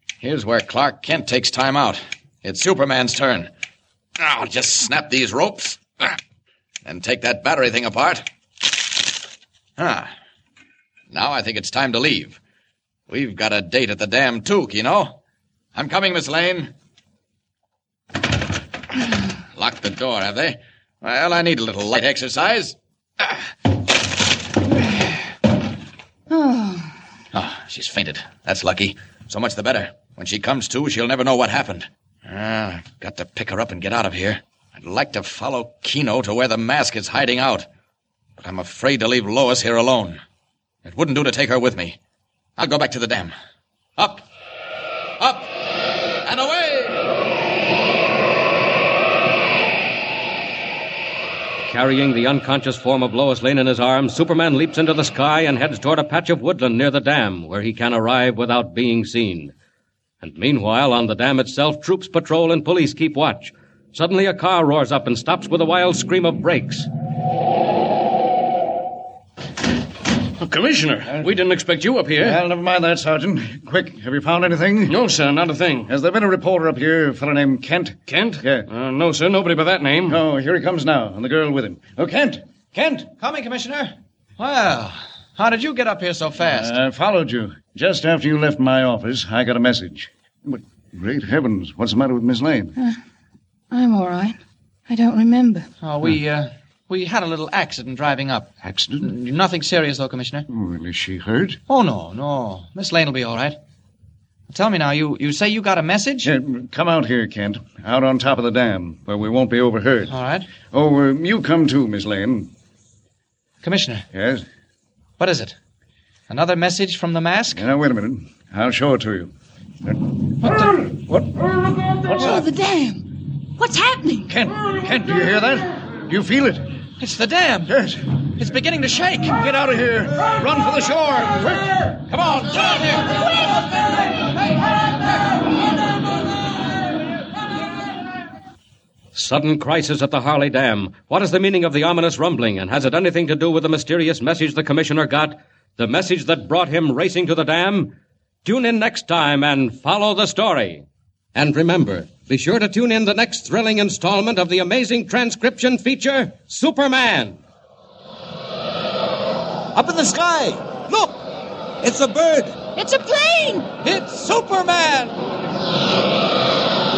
Here's where Clark Kent takes time out. It's Superman's turn. I'll just snap these ropes ah, and take that battery thing apart. Ah. Now I think it's time to leave. We've got a date at the dam, too, Kino. I'm coming, Miss Lane. Locked the door, have they? Well, I need a little light exercise. Oh, Ah, she's fainted. That's lucky. So much the better. When she comes to, she'll never know what happened. Ah, I've got to pick her up and get out of here. I'd like to follow Kino to where the mask is hiding out. But I'm afraid to leave Lois here alone. It wouldn't do to take her with me. I'll go back to the dam. Up, up, and away! Carrying the unconscious form of Lois Lane in his arms, Superman leaps into the sky and heads toward a patch of woodland near the dam, where he can arrive without being seen. And meanwhile, on the dam itself, troops patrol and police keep watch. Suddenly, a car roars up and stops with a wild scream of brakes. Commissioner, we didn't expect you up here. Well, never mind that, Sergeant. Quick, have you found anything? No, sir, not a thing. Has there been a reporter up here, a fellow named Kent? Kent? Yeah. Uh, no, sir, nobody by that name. Oh, here he comes now, and the girl with him. Oh, Kent! Kent! Coming, Commissioner. Well, how did you get up here so fast? I Uh, followed you. Just after you left my office, I got a message. But, great heavens, what's the matter with Miss Lane? I'm all right. I don't remember. oh, we, uh, We had a little accident driving up. Accident? N- Nothing serious, though, Commissioner. Well, is she hurt? Oh, no, no. Miss Lane will be all right. Tell me now, you, you say you got a message? Uh, Come out here, Kent. Out on top of the dam, where we won't be overheard. All right. Oh, uh, you come too, Miss Lane. Commissioner, Yes? what is it? Another message from the mask? Now, wait a minute. I'll show it to you. Oh, the dam! What's happening? Kent, Kent, do you hear that? Do you feel it? It's the dam. Yes. It's beginning to shake. Get out of here. Run for the shore. Quick. Come on, get out here. Sudden crisis at the Harley Dam. What is the meaning of the ominous rumbling, and has it anything to do with the mysterious message the commissioner got? The message that brought him racing to the dam? Tune in next time and follow the story. And remember, be sure to tune in the next thrilling installment of the amazing transcription feature, Superman. Up in the sky! Look! It's a bird! It's a plane! It's Superman!